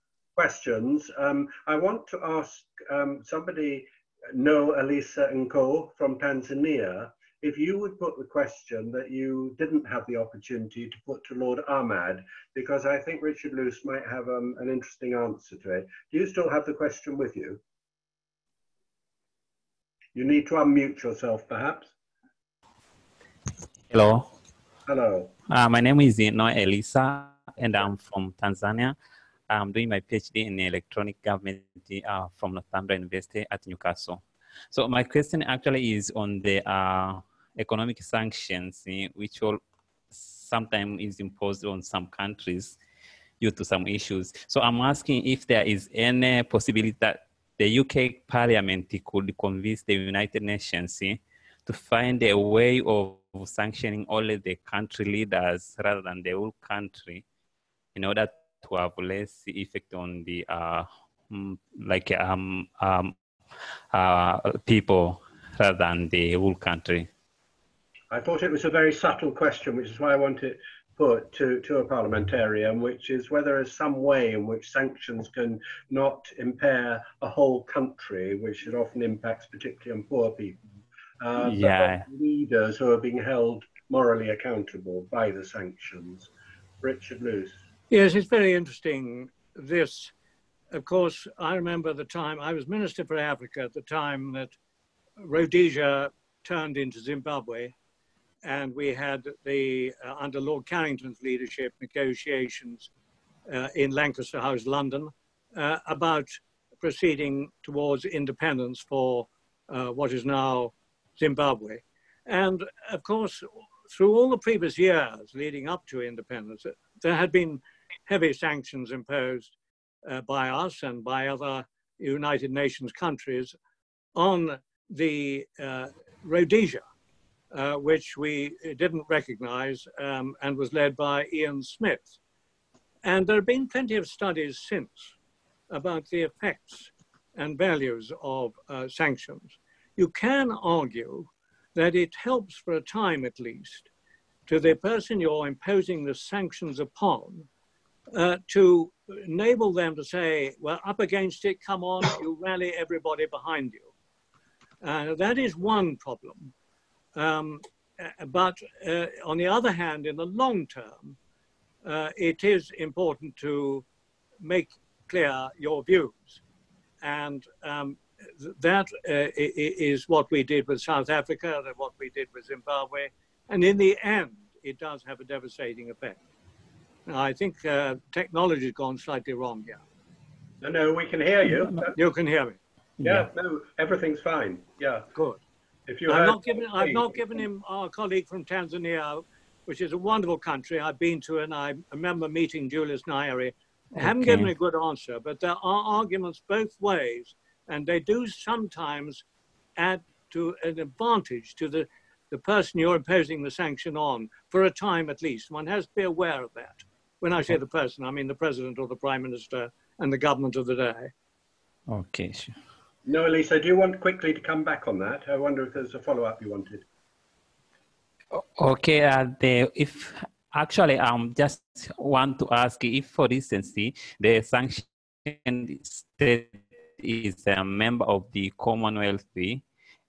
questions. Um, I want to ask um, somebody, Noe Elisa Nko from Tanzania, if you would put the question that you didn't have the opportunity to put to Lord Ahmad, because I think Richard Luce might have um, an interesting answer to it. Do you still have the question with you? You need to unmute yourself, perhaps. Hello. Hello. Uh, my name is Noe Elisa, and I'm from Tanzania. I'm doing my PhD in electronic government uh, from Northumbria University at Newcastle. So my question actually is on the uh, economic sanctions, eh, which all sometimes is imposed on some countries due to some issues. So I'm asking if there is any possibility that the UK Parliament could convince the United Nations eh, to find a way of sanctioning only the country leaders rather than the whole country in order to have less effect on the uh, mm, like um, um, uh, people rather than the whole country. I thought it was a very subtle question, which is why I want it put to, to a parliamentarian, which is whether there's some way in which sanctions can not impair a whole country, which it often impacts particularly on poor people. Uh, yeah. leaders who are being held morally accountable by the sanctions. Richard Luce. Yes, it's very interesting. This, of course, I remember the time I was Minister for Africa at the time that Rhodesia turned into Zimbabwe and we had the, uh, under Lord Carrington's leadership, negotiations uh, in Lancaster House, London, uh, about proceeding towards independence for uh, what is now Zimbabwe. And of course, through all the previous years leading up to independence, there had been heavy sanctions imposed uh, by us and by other United Nations countries on the uh, Rhodesia uh, which we didn't recognize um, and was led by Ian Smith. And there have been plenty of studies since about the effects and values of uh, sanctions. You can argue that it helps for a time at least to the person you're imposing the sanctions upon uh, to enable them to say, well, up against it, come on, you rally everybody behind you. Uh, that is one problem. Um, uh, but uh, on the other hand, in the long term, uh, it is important to make clear your views. And um, th that uh, is what we did with South Africa, and what we did with Zimbabwe. And in the end, it does have a devastating effect. Now, I think uh, technology has gone slightly wrong here. No, no, we can hear you. You can hear me. Yeah, yeah. no, everything's fine. Yeah. Good. If you I've not given I've not given him our colleague from Tanzania, which is a wonderful country I've been to, and I remember meeting Julius Nyerere. I haven't given a good answer, but there are arguments both ways, and they do sometimes add to an advantage to the, the person you're imposing the sanction on, for a time at least. One has to be aware of that. When I say the person, I mean the president or the prime minister and the government of the day. Okay, sure. No, Elisa, do you want quickly to come back on that? I wonder if there's a follow-up you wanted. Okay, uh, the, if actually I um, just want to ask if, for instance, the sanctioned state is a member of the Commonwealth,